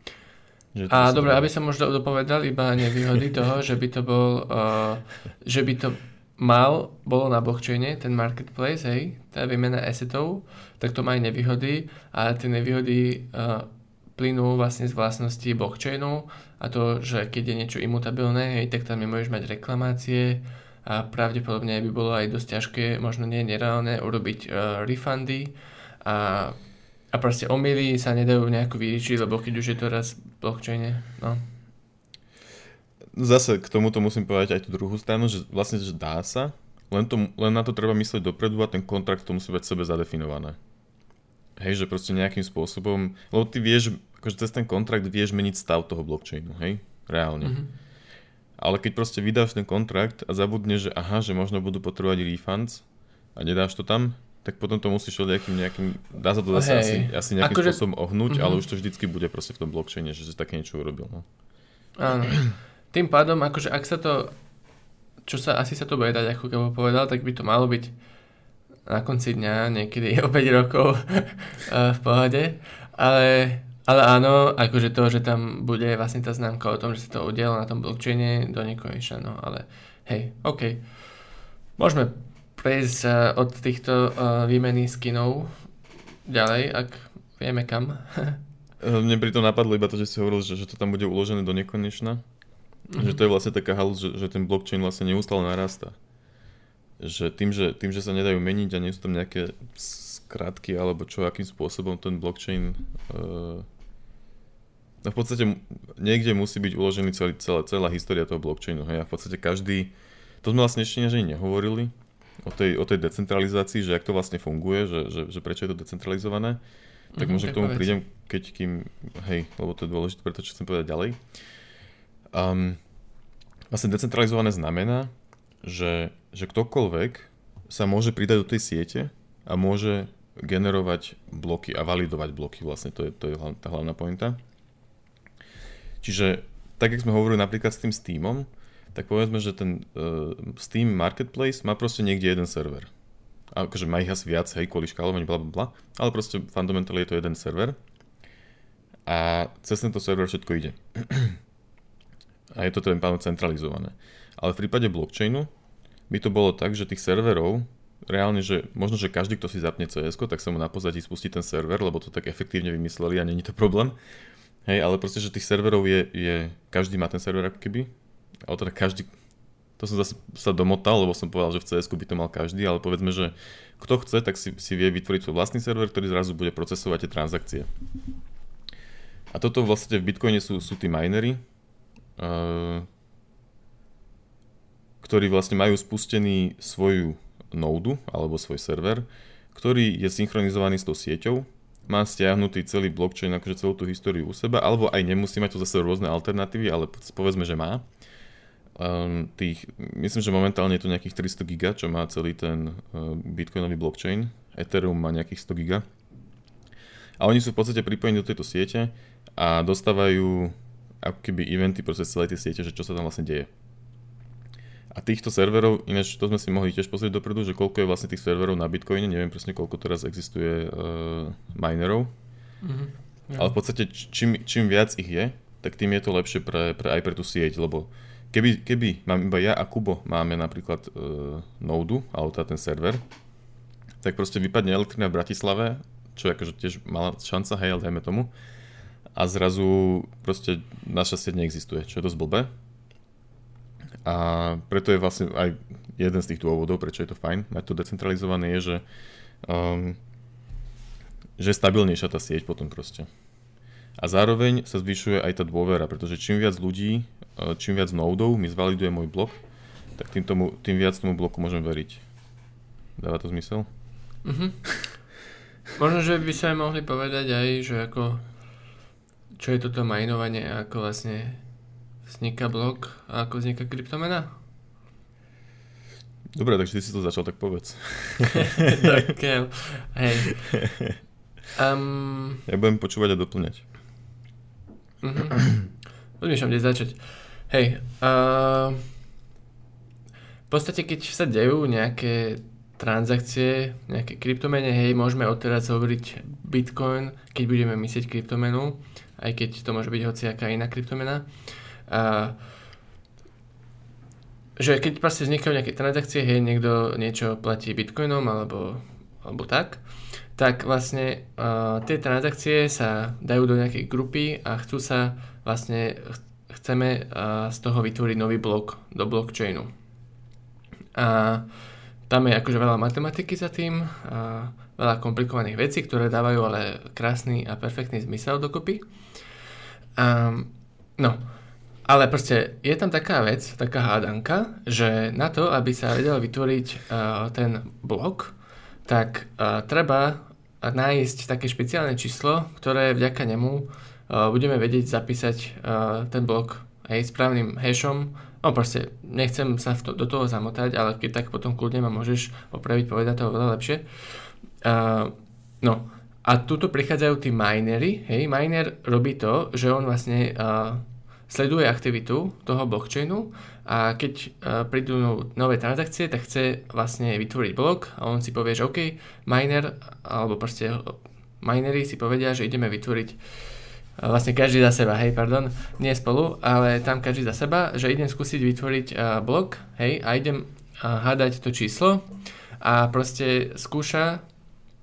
Že a dobre, aby som možno dopovedal iba nevýhody toho, že by to bol, uh, že by to mal, bolo na blockchaine, ten marketplace, hej, tá výmena assetov, tak to má aj nevýhody a tie nevýhody uh, plynú vlastne z vlastnosti blockchainu a to, že keď je niečo imutabilné, hej, tak tam nemôžeš mať reklamácie, a pravdepodobne by bolo aj dosť ťažké, možno nie nereálne, urobiť uh, refundy a, a proste omily sa nedajú nejako vyriešiť, lebo keď už je to raz v blockchaine, no. Zase k tomuto musím povedať aj tú druhú stranu, že vlastne že dá sa, len, to, len na to treba myslieť dopredu a ten kontrakt to musí byť sebe zadefinované. Hej, že proste nejakým spôsobom, lebo ty vieš, akože cez ten kontrakt vieš meniť stav toho blockchainu, hej, reálne. Mm-hmm ale keď proste vydáš ten kontrakt a zabudneš, že aha, že možno budú potrebovať refunds a nedáš to tam, tak potom to musíš nejakým, nejakým dá sa to zase hey. asi, asi nejakým akože... spôsobom ohnúť, uh-huh. ale už to vždycky bude proste v tom blockchaine, že si také niečo urobil. No. Áno. Tým pádom, akože ak sa to, čo sa, asi sa to bude dať, ako Gabo povedal, tak by to malo byť na konci dňa, niekedy o 5 rokov v pohode, ale ale áno, akože to, že tam bude vlastne tá známka o tom, že sa to udialo na tom blockchaine do nekonečna, no ale hej, OK. Môžeme prejsť uh, od týchto uh, výmeny skinov ďalej, ak vieme kam. Mne pri tom napadlo iba to, že si hovoril, že, že to tam bude uložené do nekonečna. Mm-hmm. Že to je vlastne taká halus, že, že ten blockchain vlastne neustále narastá. Že tým, že tým, že sa nedajú meniť a nie sú tam nejaké skratky alebo čo, akým spôsobom ten blockchain uh, No v podstate niekde musí byť uložený celý, celá, celá história toho blockchainu. Hej? A v podstate každý, to sme vlastne ešte ani nehovorili, o tej, o tej decentralizácii, že ak to vlastne funguje, že, že, že prečo je to decentralizované, tak mm-hmm, možno k tomu vec. prídem, keď kým, hej, lebo to je dôležité pre to, čo chcem povedať ďalej. Um, vlastne decentralizované znamená, že, že ktokoľvek sa môže pridať do tej siete a môže generovať bloky a validovať bloky, vlastne to je, to je tá hlavná pointa. Čiže tak, jak sme hovorili napríklad s tým Steamom, tak povedzme, že ten uh, Steam Marketplace má proste niekde jeden server. A akože má ich asi viac, hej, kvôli škálovaniu, bla, bla, bla, ale proste fundamentally je to jeden server. A cez tento server všetko ide. a je to ten pánov centralizované. Ale v prípade blockchainu by to bolo tak, že tých serverov reálne, že možno, že každý, kto si zapne cs tak sa mu na pozadí spustí ten server, lebo to tak efektívne vymysleli a není to problém. Hej, ale proste, že tých serverov je, je, každý má ten server ako keby, ale teda každý, to som zase sa domotal, lebo som povedal, že v cs by to mal každý, ale povedzme, že kto chce, tak si, si vie vytvoriť svoj vlastný server, ktorý zrazu bude procesovať tie transakcie. A toto vlastne v Bitcoine sú, sú tí minery, uh, ktorí vlastne majú spustený svoju nódu alebo svoj server, ktorý je synchronizovaný s tou sieťou má stiahnutý celý blockchain, akože celú tú históriu u seba, alebo aj nemusí mať to zase rôzne alternatívy, ale povedzme, že má. Um, tých, myslím, že momentálne je to nejakých 300 giga, čo má celý ten uh, bitcoinový blockchain. Ethereum má nejakých 100 giga. A oni sú v podstate pripojení do tejto siete a dostávajú ako keby eventy proste celej tej siete, že čo sa tam vlastne deje. A týchto serverov, ináč to sme si mohli tiež pozrieť dopredu, že koľko je vlastne tých serverov na Bitcoine, neviem presne koľko teraz existuje uh, minerov, mm-hmm. ale v podstate čím, čím viac ich je, tak tým je to lepšie pre, pre, aj pre tú sieť, lebo keby, keby mám iba ja a Kubo máme napríklad uh, nodu, alebo teda ten server, tak proste vypadne elektrina v Bratislave, čo je akože tiež malá šanca, hej, ale dajme tomu, a zrazu proste naša sieť neexistuje, čo je dosť blbé. A preto je vlastne aj jeden z tých dôvodov, prečo je to fajn mať to decentralizované, je, že, um, že stabilnejšia tá sieť potom proste. A zároveň sa zvyšuje aj tá dôvera, pretože čím viac ľudí, uh, čím viac nodov mi zvaliduje môj blok, tak tým, tomu, tým viac tomu bloku môžem veriť. Dáva to zmysel? Mhm. Možno, že by sa mohli povedať aj, že ako čo je toto mainovanie a ako vlastne vzniká blok a ako vzniká kryptomena? Dobre, takže ty si to začal, tak povedz. tak, hej. Um, ja budem počúvať a doplňať. Uh-huh. Rozmýšľam, kde začať. Hej, uh, v podstate keď sa dejú nejaké transakcie, nejaké kryptomene, hej, môžeme odteraz hovoriť Bitcoin, keď budeme myslieť kryptomenu, aj keď to môže byť hociaká iná kryptomena. A, že keď proste vznikajú nejaké transakcie, hej, niekto niečo platí bitcoinom alebo, alebo tak, tak vlastne uh, tie transakcie sa dajú do nejakej grupy a chcú sa vlastne, chceme uh, z toho vytvoriť nový blok do blockchainu. A tam je akože veľa matematiky za tým, a veľa komplikovaných vecí, ktoré dávajú ale krásny a perfektný zmysel dokopy. Um, no, ale proste je tam taká vec, taká hádanka, že na to, aby sa vedel vytvoriť uh, ten blok, tak uh, treba nájsť také špeciálne číslo, ktoré vďaka nemu uh, budeme vedieť zapísať uh, ten blok hej, správnym hashom. No proste, nechcem sa to, do toho zamotať, ale keď tak potom kľudne ma môžeš opraviť, povedať to oveľa lepšie. Uh, no, a tuto prichádzajú tí minery, hej, miner robí to, že on vlastne uh, sleduje aktivitu toho blockchainu a keď uh, prídu no, nové transakcie, tak chce vlastne vytvoriť blok a on si povie, že OK, miner, alebo proste minery si povedia, že ideme vytvoriť uh, vlastne každý za seba, hej, pardon, nie spolu, ale tam každý za seba, že idem skúsiť vytvoriť uh, blok, hej, a idem hádať to číslo a proste skúša